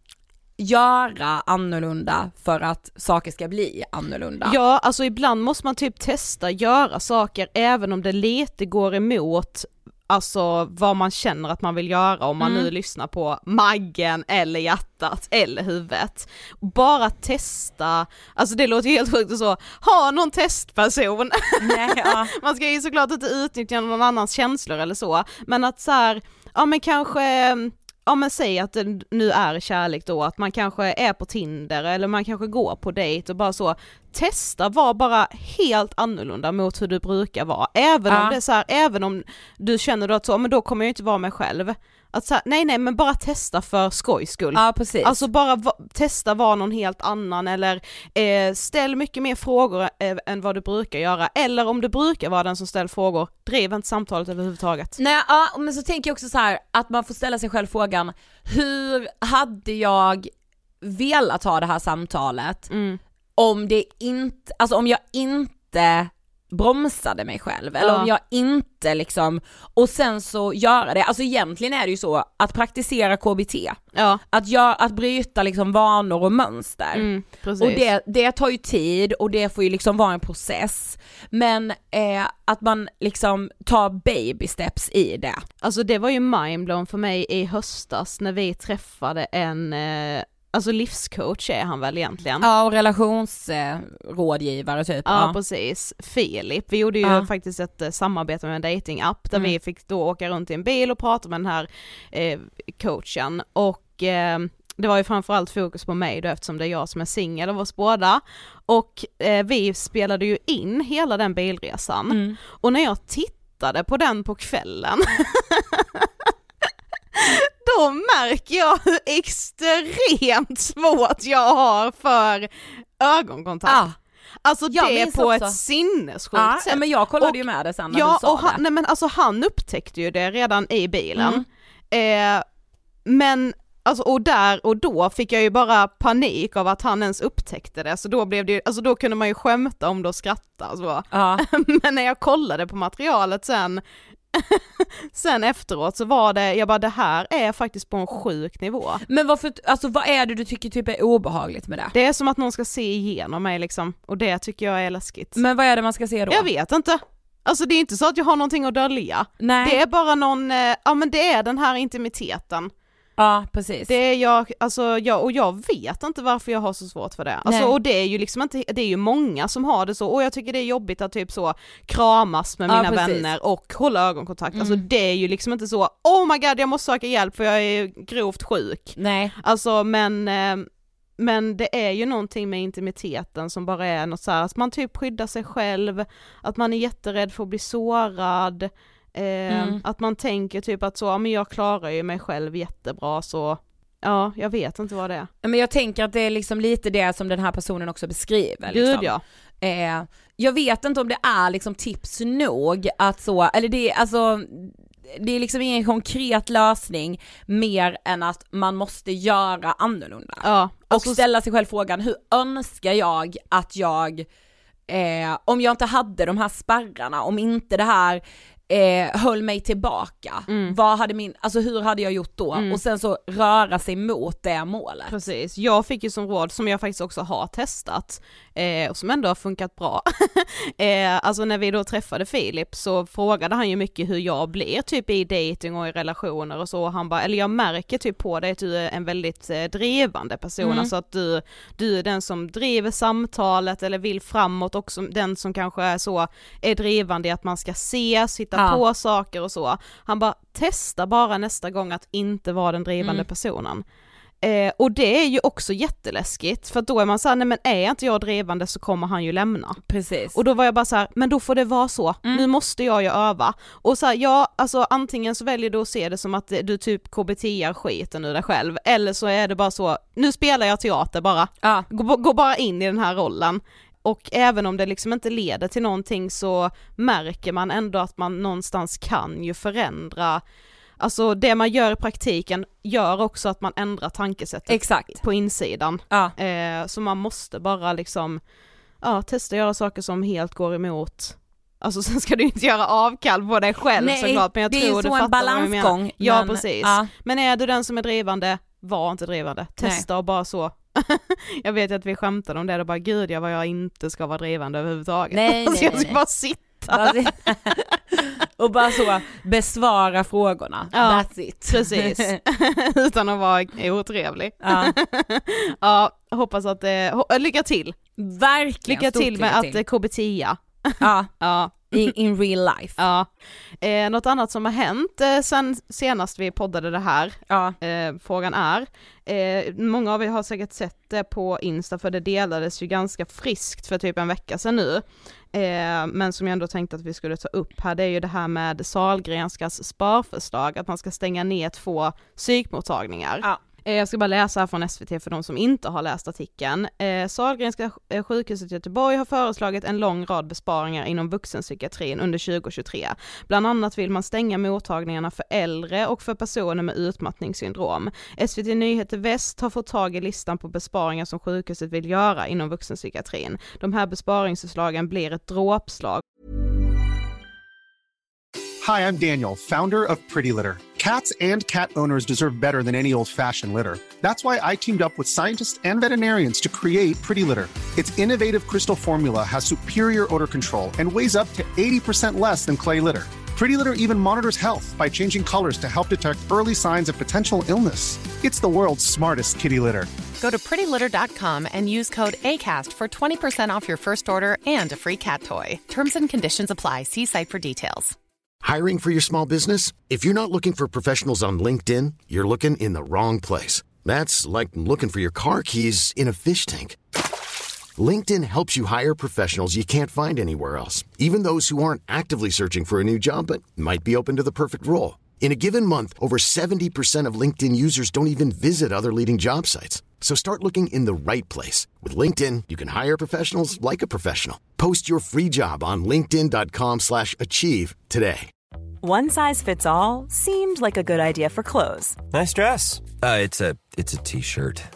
göra annorlunda för att saker ska bli annorlunda. Ja, alltså ibland måste man typ testa göra saker även om det lite går emot Alltså vad man känner att man vill göra om man Mm. nu lyssnar på maggen eller hjärtat eller huvudet. Bara testa, alltså det låter ju helt sjukt och så, ha någon testperson. Nej, ja. man ska ju såklart inte utnyttja någon annans känslor eller så, men att så här, ja men kanske Ja men säg att det nu är kärlek då, att man kanske är på Tinder eller man kanske går på dejt och bara så testa var bara helt annorlunda mot hur du brukar vara. Även Ja. om det är så här, även om du känner då att så, men då kommer jag inte vara mig själv. Att så här, nej nej men bara testa för skojs skull. ja precis. Alltså bara va- testa vara någon helt annan eller eh, ställ mycket mer frågor eh, än vad du brukar göra. Eller om du brukar vara den som ställer frågor, driv inte samtalet överhuvudtaget. Nej, ja, men så tänker jag också så här att man får ställa sig själv frågan, hur hade jag velat ha det här samtalet Mm. om det inte, alltså om jag inte bromsade mig själv eller Ja. om jag inte liksom, och sen så göra det, alltså egentligen är det ju så att praktisera KBT, Ja, att, gör, att bryta liksom vanor och mönster. mm. Och det, det tar ju tid och det får ju liksom vara en process. Men eh, att man liksom tar baby steps i det. Alltså det var ju mindblown för mig i höstas när vi träffade en, eh, alltså livscoach är han väl egentligen? Ja och relationsrådgivare typ. Ja, precis, Filip. Vi gjorde ju Ja. faktiskt ett eh, samarbete med en datingapp där Mm. vi fick då åka runt i en bil och prata med den här eh, coachen och eh, det var ju framförallt fokus på mig då eftersom det är jag som är singel av oss båda och eh, vi spelade ju in hela den bilresan Mm. och när jag tittade på den på kvällen då märker jag hur extremt svårt jag har för ögonkontakt. Ja, Alltså Jag det på också. ett sinnessjukt ja, sätt. men jag kollade Och- ju med det sen när Ja, du sa och han, det. nej men alltså han upptäckte ju det redan i bilen. Mm. Eh, men Alltså och där och då fick jag ju bara panik av att han ens upptäckte det, så då blev det ju, alltså då kunde man ju skämta om det och skratta och så. Ja. Men när jag kollade på materialet sen, sen efteråt så var det, jag bara det här är faktiskt på en sjuk nivå. Men varför, alltså vad är det du tycker typ är obehagligt med det? Det är som att någon ska se igenom mig liksom, och det tycker jag är läskigt. Men vad är det man ska se då? Jag vet inte. Alltså det är inte så att jag har någonting att dölja. Nej. Det är bara någon, eh, ja men det är den här intimiteten. Ja precis. Det är jag, alltså jag, och jag vet inte varför jag har så svårt för det. Alltså, Nej. och det är ju liksom inte, det är ju många som har det så, och jag tycker det är jobbigt att typ så kramas med Ja, mina precis. vänner och hålla ögonkontakt. Alltså Mm. det är ju liksom inte så, oh my god jag måste söka hjälp för jag är grovt sjuk. Nej. Alltså men, eh, men det är ju någonting med intimiteten som bara är något så här, att man typ skyddar sig själv, att man är jätterädd för att bli sårad, eh, Mm. att man tänker typ att så, ja men jag klarar ju mig själv jättebra så, ja jag vet inte vad det är. Men jag tänker att det är liksom lite det som den här personen också beskriver. Gud Liksom. ja. Eh, jag vet inte om det är liksom tips nog att så, eller det är alltså det är liksom ingen konkret lösning mer än att man måste göra annorlunda. Ja, alltså, och ställa sig själv frågan, hur önskar jag att jag, eh, om jag inte hade de här spärrarna, om inte det här eh, höll mig tillbaka, Mm. vad hade min, alltså hur hade jag gjort då? Och sen så röra sig mot det målet. Precis, jag fick ju som råd, som jag faktiskt också har testat, eh, och som ändå har funkat bra, eh, alltså när vi då träffade Filip så frågade han ju mycket hur jag blir typ i dating och i relationer och så, och han bara, eller jag märker typ på dig att du är en väldigt eh, drivande person, Mm. alltså att du, du är den som driver samtalet eller vill framåt, också den som kanske är så, är drivande i att man ska ses, hitta Ja. på saker och så. Han bara, testa bara nästa gång att inte vara den drivande Mm. personen. Eh, och det är ju också jätteläskigt för då är man såhär, nej men är inte jag drivande så kommer han ju lämna. Precis. Och då var jag bara så här, men då får det vara så, Mm. nu måste jag ju öva. Och så här, ja, alltså antingen så väljer du att se det som att du typ KBT-ar skiten ur dig själv, eller så är det bara så, nu spelar jag teater bara, ja. gå, gå bara in i den här rollen. Och även om det liksom inte leder till någonting så märker man ändå att man någonstans kan ju förändra, alltså det man gör i praktiken gör också att man ändrar tankesättet Exakt. på insidan. Ja. Eh, så man måste bara liksom, ja testa göra saker som helt går emot Alltså sen ska du inte göra avkall på dig själv Nej, såklart men jag det är tror ju du så fattar en vad jag menar. balansgång. Ja men- precis. Ja. Men är du den som är drivande, var inte drivande. Testa och bara så. jag vet att vi skämtade om det och bara gud jag vad jag inte ska vara drivande överhuvudtaget. Nej, nej, jag ska nej. bara sitta. Och bara så besvara frågorna. Ja, That's it. Precis. Utan att vara otrevlig. ja, ja, hoppas att det, ho- lycka till. verkligen. Lycka till med lycka att KBT. Ja, Ja. In, in real life. Ja. Eh, något annat som har hänt eh, sen senast vi poddade det här, Ja. eh, frågan är, eh, många av er har säkert sett det på Insta för det delades ju ganska friskt för typ en vecka sedan nu, eh, men som jag ändå tänkte att vi skulle ta upp här, det är ju det här med Sahlgrenskas sparförslag, att man ska stänga ner två psykmottagningar. Ja. Eh, jag ska bara läsa här från SVT för de som inte har läst artikeln. Eh, Sahlgrenska eh, sjukhuset i Göteborg har föreslagit en lång rad besparingar inom vuxenpsykiatrin under 2023. Bland annat vill man stänga mottagningarna för äldre och för personer med utmattningssyndrom. SVT Nyheter Väst har fått tag i listan på besparingar som sjukhuset vill göra inom vuxenpsykiatrin. De här besparingsförslagen blir ett dråpslag Hi, I'm Daniel, founder of Pretty Litter. Cats and cat owners deserve better than any old fashioned litter. That's why I teamed up with scientists and veterinarians to create Pretty Litter. Its innovative crystal formula has superior odor control and weighs up to 80% less than clay litter. Pretty Litter even monitors health by changing colors to help detect early signs of potential illness. It's the world's smartest kitty litter. Go to prettylitter.com and use code ACAST for 20% off your first order and a free cat toy. Terms and conditions apply. See site for details. Hiring for your small business? If you're not looking for professionals on LinkedIn, you're looking in the wrong place. That's like looking for your car keys in a fish tank. LinkedIn helps you hire professionals you can't find anywhere else, even those who aren't actively searching for a new job but might be open to the perfect role. In a given month, over 70% of LinkedIn users don't even visit other leading job sites. So start looking in the right place. With LinkedIn, you can hire professionals like a professional. Post your free job on linkedin.com slash achieve today. One size fits all seemed like a good idea for clothes Nice dress. Uh, it's a it's a t-shirt.